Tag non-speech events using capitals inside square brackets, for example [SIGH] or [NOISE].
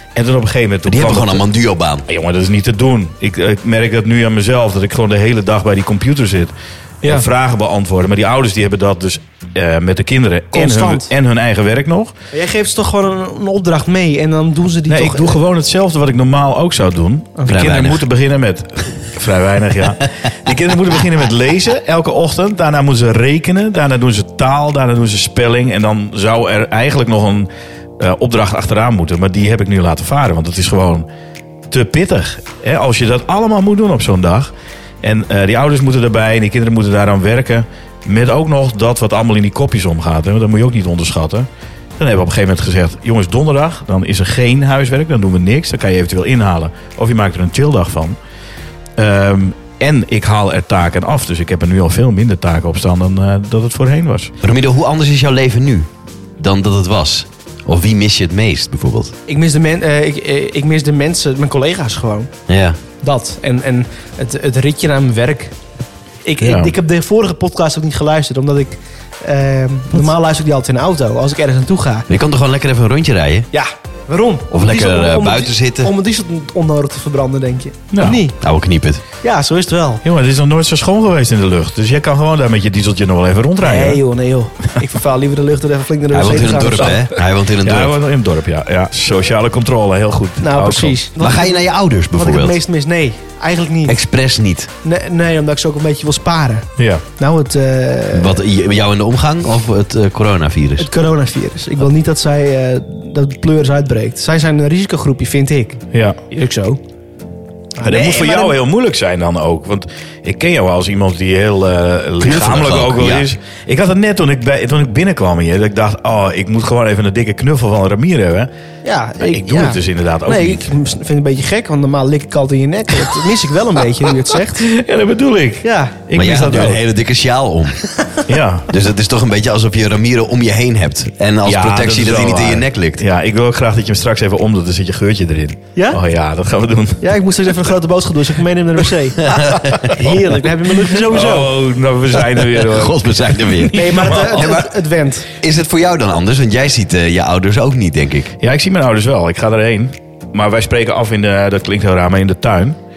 En dan op een gegeven moment... toen Die kwam hebben gewoon het- allemaal een duobaan. ja, jongen, dat is niet te doen. Ik, ik merk dat nu aan mezelf, dat ik gewoon de hele dag bij die computer zit. Ja. En vragen beantwoorden. Maar die ouders die hebben dat dus eh, met de kinderen en hun, Constant. en hun eigen werk nog. Maar jij geeft ze toch gewoon een, een opdracht mee en dan doen ze die Nee, toch... ik doe gewoon hetzelfde wat ik normaal ook zou doen. De kinderen weinig. moeten beginnen met... [LAUGHS] vrij weinig, ja. De kinderen moeten beginnen met lezen elke ochtend. Daarna moeten ze rekenen. Daarna doen ze taal. Daarna doen ze spelling. En dan zou er eigenlijk nog een eh, opdracht achteraan moeten. Maar die heb ik nu laten varen. Want het is gewoon te pittig. Hè? Als je dat allemaal moet doen op zo'n dag. En eh, die ouders moeten erbij. En die kinderen moeten daaraan werken. Met ook nog dat wat allemaal in die kopjes omgaat. Hè? Want dat moet je ook niet onderschatten. Dan hebben we op een gegeven moment gezegd: jongens, donderdag, dan is er geen huiswerk, dan doen we niks. Dan kan je eventueel inhalen. Of je maakt er een chilldag van. Ehm, en ik haal er taken af. Dus ik heb er nu al veel minder taken op staan dan eh, dat het voorheen was. Romero, hoe anders is jouw leven nu dan dat het was? Of wie mis je het meest, bijvoorbeeld? Ik mis de, men, eh, ik, eh, ik mis de mensen, mijn collega's gewoon. Ja. Dat. En, en het, het ritje naar mijn werk. Ik, Ja. ik, ik heb de vorige podcast ook niet geluisterd, omdat ik... eh, normaal luister ik die altijd in de auto, als ik ergens naartoe ga. Je kan toch gewoon lekker even een rondje rijden? Ja, waarom? Of lekker eh, buiten zitten? Om het diesel onnodig te verbranden, denk je. Ja. Of niet? Nou, kniep het. Ja, zo is het wel. Jongen, het is nog nooit zo schoon geweest in de lucht. Dus jij kan gewoon daar met je dieseltje nog wel even rondrijden. Nee joh, nee joh. ik vervaal liever de lucht door even flink naar de Ah, Hij woont in wc een te gaan dorp, of zo. hè? Hij woont in een ja, dorp. wel in het dorp, ja. ja. Sociale controle, heel goed. Nou, Ook precies. Maar Oh, ga je naar je ouders, Wat ik het bijvoorbeeld? meest mis? Nee, eigenlijk niet. Expres niet. Nee, nee, omdat ik ze ook een beetje wil sparen. zo. Ja. Nou, het, eh, Wat, j- jou in de omgang of het eh, coronavirus? het coronavirus. Ik wil niet dat zij eh, dat de pleurs uitbreekt. Zij zijn een risicogroepje, vind ik. ja. Ah, Is ook zo. Maar dat Nee, moet voor maar jou dan- heel moeilijk zijn dan ook. Want Ik ken jou als iemand die heel eh, lichamelijk ook, ook wel ja. is. Ik had het net toen ik, bij, toen ik binnenkwam hier. Dat ik dacht, oh, ik moet gewoon even een dikke knuffel van Ramiro hebben. Ja, Maar ik doe ja. het dus inderdaad ook nee, niet. ik vind het een beetje gek, want normaal lik ik altijd in je nek. Dat mis ik wel een beetje, nu je het zegt. Ja, dat bedoel [LAUGHS] ik. Ja, Ik maar jij mis had dat nu een ook. hele dikke sjaal om. Ja. Dus het is toch een beetje alsof je Ramiro om je heen hebt. En als Ja, protectie is dat, hij wel niet in je waar. nek likt. Ja, ik wil ook graag dat je hem straks even omdoet. Dan zit je geurtje erin. Ja? Oh ja, dat gaan we doen. ja, ik moest dus even een grote boodschap doen, dus ik meeneem naar [LAUGHS] de wc. Heerlijk, dan heb je mijn luchtje sowieso. Oh, nou, we zijn er [LAUGHS] weer. hoor. God, we zijn er [LAUGHS] weer. Nee, maar het, eh, Nee, maar- het, het went. Is het voor jou dan anders? Want jij ziet eh, je ouders ook niet, denk ik. Ja, ik zie mijn ouders wel. Ik ga erheen. Maar wij spreken af in de, dat klinkt heel raar, maar in de tuin.